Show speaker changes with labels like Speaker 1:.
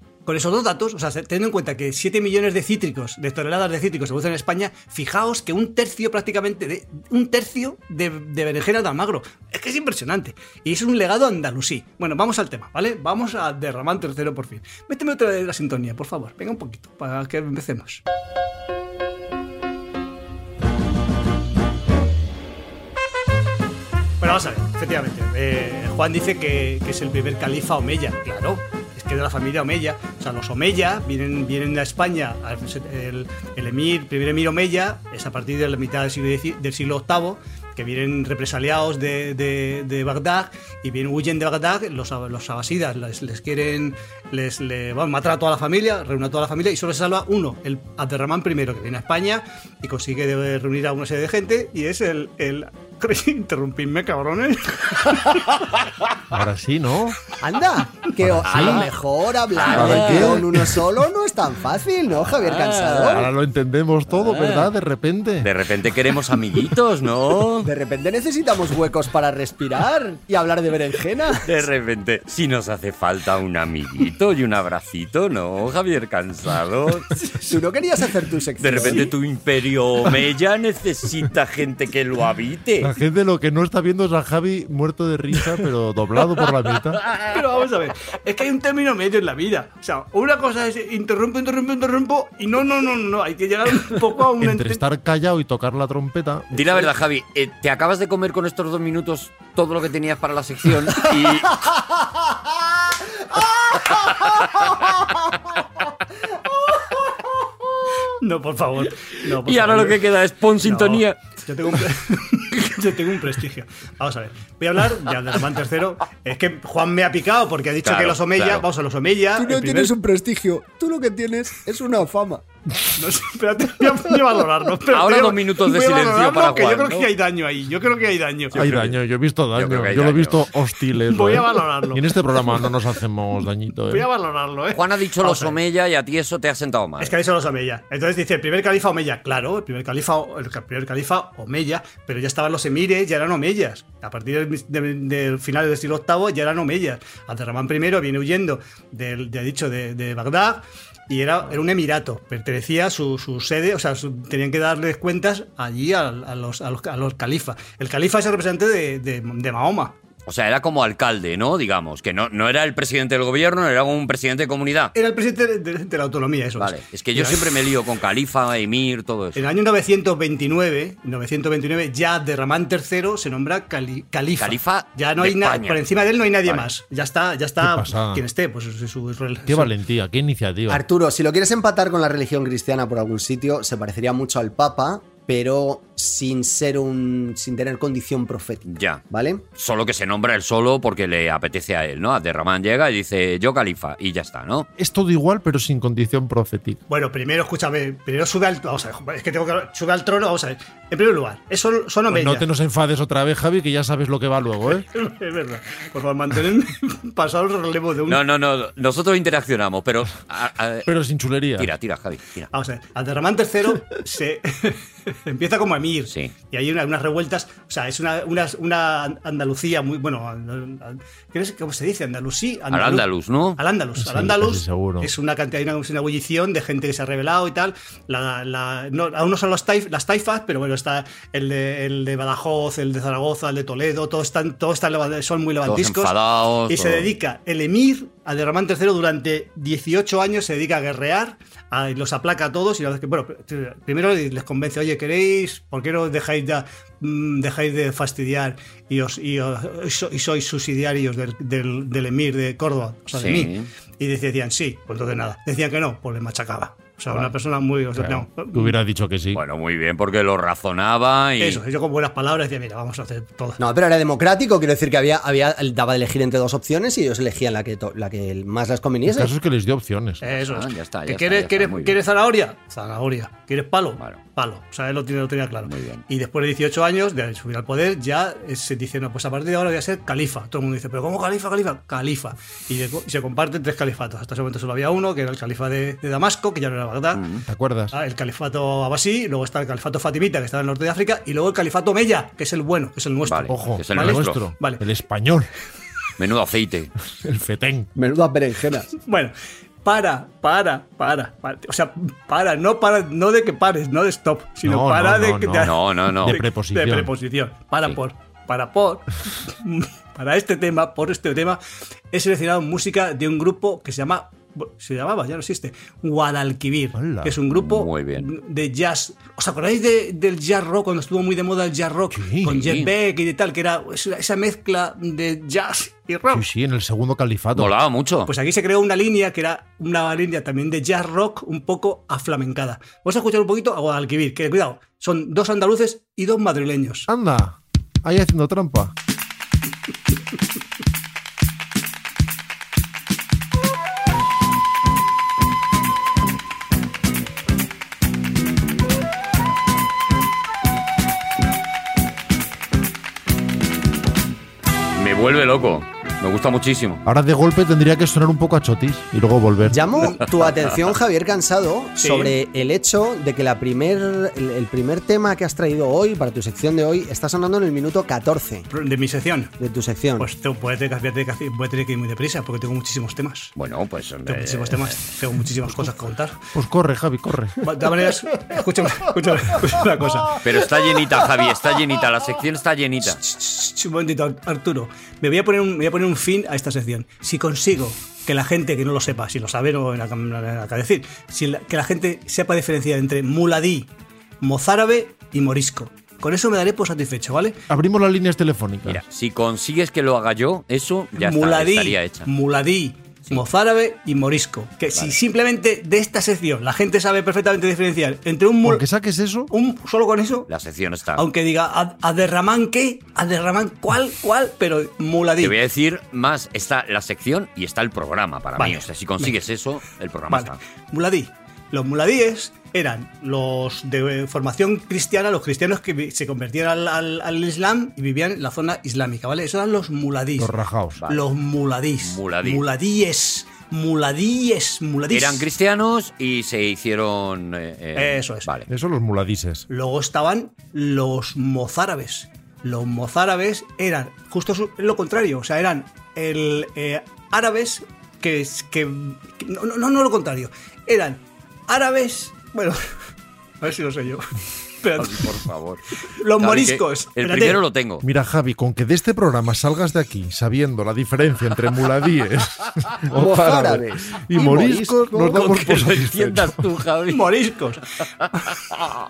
Speaker 1: Con esos dos datos, o sea, teniendo en cuenta que 7 millones de cítricos, de toneladas de cítricos se producen en España, fijaos que un tercio prácticamente, de, un tercio de, de berenjenas de Almagro. Es que es impresionante. Y es un legado andalusí. Bueno, vamos al tema, ¿vale? Vamos a derramar tercero por fin. Méteme otra de la sintonía, por favor. Venga un poquito, para que empecemos. Bueno, vamos a ver, efectivamente. eh, Juan dice que, que es el primer califa Omeya. Claro, es que de la familia Omeya. O sea, los Omeya vienen, vienen de España. al- El, el emir, primer emir Omeya es a partir de la mitad del siglo, dieci- del siglo VIII que vienen represaliados de, de- de Bagdad y vienen, huyen de Bagdad los, ab- los abasidas, les, les quieren, les, le- vamos, matar a toda la familia, reúne a toda la familia y solo se salva uno, el Abderramán I, que viene a España y consigue de- reunir a una serie de gente y es el... el Interrumpidme, cabrones.
Speaker 2: Ahora sí, ¿no?
Speaker 3: Anda, que o- a lo mejor
Speaker 2: A
Speaker 3: hablar
Speaker 2: ver, ¿qué?
Speaker 3: de con uno solo no es tan fácil, ¿no,
Speaker 4: Ah.
Speaker 3: Javier Cansado?
Speaker 2: Ahora lo entendemos todo, ¿verdad?
Speaker 4: De
Speaker 2: De repente.
Speaker 4: repente queremos amiguitos, ¿no?
Speaker 3: De repente necesitamos huecos para respirar y hablar de berenjena.
Speaker 4: De repente, si nos hace falta un amiguito y un abracito, ¿no, Javier Cansado?
Speaker 3: Tú no querías hacer tu sección.
Speaker 4: De repente tu imperio Omeya necesita gente que lo habite.
Speaker 2: La gente lo que no está viendo es a Javi muerto de risa, pero doblado por la mitad.
Speaker 1: Pero vamos a ver, es que hay un término medio en la vida. O sea, una cosa es interrumpo, interrumpo, interrumpo y no, no, no, no, hay que llegar un poco a un
Speaker 2: Entre
Speaker 1: ente-
Speaker 2: estar callado y tocar la trompeta.
Speaker 4: Di la verdad, Javi, eh, te acabas de comer con estos dos minutos todo lo que tenías para la sección y
Speaker 1: No, por favor. No, por
Speaker 4: Y ahora
Speaker 1: favor.
Speaker 4: lo que queda es pon sintonía.
Speaker 1: No, yo, tengo un pre- yo tengo un prestigio. Vamos a ver. Voy a hablar ya del Román tercero. Es que Juan me ha picado porque ha dicho
Speaker 4: Claro,
Speaker 1: que los Omeya.
Speaker 4: claro.
Speaker 1: Vamos a los Omeya.
Speaker 3: Tú
Speaker 1: el
Speaker 3: no
Speaker 1: primer-
Speaker 3: tienes un prestigio, tú lo que tienes es una fama.
Speaker 1: No sé, espérate, voy a, voy a valorarlo. espérate,
Speaker 4: Ahora
Speaker 1: voy a-
Speaker 4: dos minutos de
Speaker 1: voy a
Speaker 4: silencio
Speaker 1: valorarlo,
Speaker 4: para
Speaker 1: que
Speaker 4: Juan,
Speaker 1: Yo creo
Speaker 4: ¿no?
Speaker 1: que hay daño ahí. Yo creo que hay daño.
Speaker 2: Hay daño, yo he visto daño.
Speaker 4: creo
Speaker 2: Yo,
Speaker 4: que hay
Speaker 2: lo he
Speaker 4: daño.
Speaker 2: visto hostiles.
Speaker 1: Voy a
Speaker 2: ¿eh?
Speaker 1: valorarlo.
Speaker 2: Y en este programa no nos hacemos dañito. ¿eh?
Speaker 1: Voy a valorarlo, eh.
Speaker 4: Juan ha dicho
Speaker 1: Vamos
Speaker 4: los
Speaker 1: a ver.
Speaker 4: Omeya y a ti eso te ha sentado mal.
Speaker 1: Es que ha dicho los Omeya. Entonces dice, el primer califa Omeya. Claro, el primer califa, el ca- primer califa Omeya, pero ya estaban los emires, ya eran Omeyas. A partir del, del- del final del siglo VIII ya eran Omeyas. Abderramán I viene huyendo, del, de, ha dicho, de, de Bagdad y era, era un emirato. Pertenecía a su, su sede, o sea, su- tenían que darles cuentas allí a, a los, a, los, a los califas. El califa es el representante de, de- de Mahoma.
Speaker 4: O sea, era como alcalde, ¿no? Digamos, que no, no era el presidente del gobierno, era un presidente de comunidad.
Speaker 1: Era el presidente de, de la autonomía, eso
Speaker 4: Vale, es que yo
Speaker 1: Era-
Speaker 4: siempre me lío con califa, emir, todo eso.
Speaker 1: En el año 929, 929 ya Abderramán III se nombra cali- califa.
Speaker 4: Califa
Speaker 1: Ya no
Speaker 4: de
Speaker 1: hay nadie.
Speaker 4: España.
Speaker 1: Por encima de él no hay nadie
Speaker 4: Vale.
Speaker 1: más. Ya está, ya está
Speaker 2: Qué pasada.
Speaker 1: quien esté. Pues su- su- su-
Speaker 2: Qué
Speaker 1: su-
Speaker 2: valentía, qué iniciativa.
Speaker 3: Arturo, si lo quieres empatar con la religión cristiana por algún sitio, se parecería mucho al Papa, pero sin ser un. sin tener condición profética.
Speaker 4: Ya.
Speaker 3: ¿Vale?
Speaker 4: Solo que se nombra él solo porque le apetece a él, ¿no? Abderramán llega y dice yo califa y ya está, ¿no?
Speaker 2: Es todo igual, pero sin condición profética.
Speaker 1: Bueno, primero, escúchame, primero sube al Vamos a ver, es que tengo que sube al trono, vamos a ver. En primer lugar, eso son
Speaker 2: Pues
Speaker 1: omeyas.
Speaker 2: no te nos enfades otra vez, Javi, que ya sabes lo que va luego, ¿eh?
Speaker 1: Es verdad. Por favor, mantenedme pasado el relevo de un.
Speaker 4: No, no, no, nosotros interaccionamos, pero... a- a-
Speaker 2: Pero sin chulería.
Speaker 4: tira, tira, Javi, tira.
Speaker 1: Vamos a ver, Abderramán III se empieza como emir, Pamir.
Speaker 4: Sí.
Speaker 1: Y hay una- unas revueltas. O sea, es una, una, una Andalucía muy. Bueno, an- an- ¿qué es- ¿cómo se dice? Andalusí.
Speaker 4: Al andaluz, ¿no?
Speaker 1: Al Andalus.
Speaker 2: Sí,
Speaker 1: al Andalus
Speaker 2: casi seguro.
Speaker 1: es una cantidad, una, una ebullición de gente que se ha rebelado y tal. La- la- no, aún no son los taif- las taifas, pero bueno, está el de, el de Badajoz, el de Zaragoza, el de Toledo, todos están, todos están leva- son muy levantiscos.
Speaker 4: enfadados,
Speaker 1: y se
Speaker 4: todos.
Speaker 1: dedica el emir a Derramán III durante 18 años, se dedica a guerrear, a- y los aplaca a todos. Y la verdad es que, bueno, pr- primero les convence, oye, ¿queréis? ¿Por qué no dejáis de, mm, dejáis de fastidiar y, os, y, os- y so- y sois subsidiarios del, del- del emir de Córdoba? O sea, de
Speaker 4: Sí.
Speaker 1: mí. Y decían sí, pues entonces nada. Decían que no, pues le machacaba. O sea, una persona muy. o sea,
Speaker 4: Claro.
Speaker 1: no.
Speaker 2: Que hubiera dicho que sí.
Speaker 4: Bueno, muy bien, porque lo razonaba y.
Speaker 1: Eso, yo con buenas palabras decía, mira, vamos a hacer todo.
Speaker 3: No, pero era democrático, quiero decir que había, había daba de elegir entre dos opciones y ellos elegían la que, to- la que más las
Speaker 2: el
Speaker 3: conveniese.
Speaker 2: caso es que les dio opciones.
Speaker 5: Eh.
Speaker 1: Eso
Speaker 4: Ah,
Speaker 1: es.
Speaker 4: ya está, ya
Speaker 1: ¿Que
Speaker 4: está,
Speaker 1: ¿Quieres,
Speaker 4: ya está,
Speaker 1: quieres,
Speaker 4: muy bien.
Speaker 1: quieres zanahoria? Zanahoria. ¿Quieres palo?
Speaker 4: Claro.
Speaker 1: Palo. O sea, él lo, tiene- lo tenía claro.
Speaker 4: Muy bien.
Speaker 1: Y después de 18 años de subir al poder, ya eh, se dice, no, pues a partir de ahora voy a ser califa. Todo el mundo dice, ¿pero cómo califa, califa? Califa. Y, de- y se comparten tres califatos. Hasta ese momento solo había uno, que era el califa de, de Damasco, que ya no era Bagdad.
Speaker 4: Mm.
Speaker 2: ¿Te acuerdas?
Speaker 1: Ah, el califato abasí, luego está el califato fatimita, que está en el norte de África, y luego el califato meya, que es el bueno, que es el nuestro.
Speaker 4: Vale.
Speaker 2: Ojo,
Speaker 4: es el
Speaker 2: ¿vale?
Speaker 4: nuestro.
Speaker 2: nuestro.
Speaker 1: Vale.
Speaker 2: El español,
Speaker 4: Menudo aceite.
Speaker 2: el fetén.
Speaker 3: Menudas berenjenas.
Speaker 1: Bueno, para, para, para, para. O sea, para, no para, no de que pares, no de stop, sino
Speaker 2: No,
Speaker 1: para
Speaker 2: no,
Speaker 1: de
Speaker 2: no,
Speaker 1: que
Speaker 2: no.
Speaker 1: te-
Speaker 4: No, no, no.
Speaker 2: De preposición.
Speaker 1: de preposición. Para
Speaker 4: Sí.
Speaker 1: por, para por, para este tema, por este tema, he seleccionado música de un grupo que se llama, bueno, se llamaba, ya no existe, Guadalquivir,
Speaker 2: Hola.
Speaker 1: que es un grupo
Speaker 4: Muy bien.
Speaker 1: de jazz. ¿Os acordáis de- del jazz rock cuando estuvo muy de moda el jazz rock
Speaker 2: Sí.
Speaker 1: con
Speaker 4: Sí.
Speaker 1: Jeff Beck y de tal, que era esa esa mezcla de jazz y rock?
Speaker 2: Sí, sí, en el segundo califato.
Speaker 4: Molaba mucho.
Speaker 1: Pues aquí se creó una línea que era una línea también de jazz rock un poco aflamencada. Vamos a escuchar un poquito a Guadalquivir, que cuidado, son dos andaluces y dos madrileños.
Speaker 2: Anda, ahí haciendo trampa.
Speaker 4: Me vuelve loco. Me gusta muchísimo.
Speaker 2: Ahora de golpe tendría que sonar un poco a chotis y luego volver.
Speaker 3: Llamo tu atención, Javier Cansado,
Speaker 1: Sí.
Speaker 3: sobre el hecho de que la primer, el, el primer tema que has traído hoy, para tu sección de hoy, está sonando en el minuto 14
Speaker 1: De mi sección.
Speaker 3: de tu sección.
Speaker 1: Pues te- voy a tener que, voy a tener que hacer- voy a tener que ir muy deprisa porque tengo muchísimos temas.
Speaker 4: Bueno, pues.
Speaker 1: Tengo
Speaker 4: eh,
Speaker 1: muchísimos temas, tengo muchísimas cosas que contar.
Speaker 2: Pues corre, Javi, corre.
Speaker 1: De todas maneras, escúchame, escúchame, escúchame una cosa.
Speaker 4: Pero está llenita, Javi, está llenita. La sección está llenita.
Speaker 1: Ch, Un momentito, Ar- Arturo. Me voy, a poner un, me voy a poner un fin a esta sección. Si consigo que la gente que no lo sepa, si lo sabe, no hay nada que- nada que decir, si la- que la gente sepa diferenciar entre muladí, mozárabe y morisco. Con eso me daré por satisfecho, ¿vale?
Speaker 2: Abrimos las líneas telefónicas.
Speaker 4: Mira, si consigues que lo haga yo, eso ya está,
Speaker 1: muladí,
Speaker 4: estaría hecha.
Speaker 1: muladí, mozárabe y morisco. Que si simplemente de esta sección la gente sabe perfectamente diferenciar entre un mul
Speaker 2: Porque saques eso,
Speaker 1: un solo con eso,
Speaker 4: La sección está.
Speaker 1: aunque diga a, a derramán qué, a derramán cuál, cuál, pero muladí.
Speaker 4: Te voy a decir más, está la sección y está el programa para
Speaker 1: Vale.
Speaker 4: mí. O sea, si consigues eso, el programa
Speaker 1: Vale.
Speaker 4: está.
Speaker 1: Muladí. Los muladíes eran los de eh, formación cristiana, los cristianos que vi- se convertían al, al- al Islam y vivían en la zona islámica, ¿vale? Eso eran los muladís.
Speaker 2: los rajaos.
Speaker 4: Vale.
Speaker 1: Los muladís.
Speaker 4: Muladí.
Speaker 1: Muladíes. Muladíes. Muladís.
Speaker 4: Eran cristianos y se hicieron... eh, eh,
Speaker 1: Eso es.
Speaker 4: Vale.
Speaker 2: Eso los muladises.
Speaker 1: Luego estaban los mozárabes. Los mozárabes eran justo su- lo contrario, o sea, eran el, eh, árabes que, es- que, que- no, no, no, no lo contrario, eran árabes, bueno, a ver si lo sé yo. Espérate.
Speaker 4: Javi, por favor.
Speaker 1: Los
Speaker 4: Javi,
Speaker 1: moriscos.
Speaker 4: que El
Speaker 1: Espérate.
Speaker 4: primero lo tengo.
Speaker 2: Mira, Javi, con que de este programa salgas de aquí sabiendo la diferencia entre muladíes, mozárabes y,
Speaker 3: y
Speaker 2: moriscos,
Speaker 3: moriscos,
Speaker 2: nos damos
Speaker 4: Que
Speaker 2: por
Speaker 4: lo
Speaker 2: satisfechos.
Speaker 4: entiendas tú, Javi.
Speaker 1: moriscos.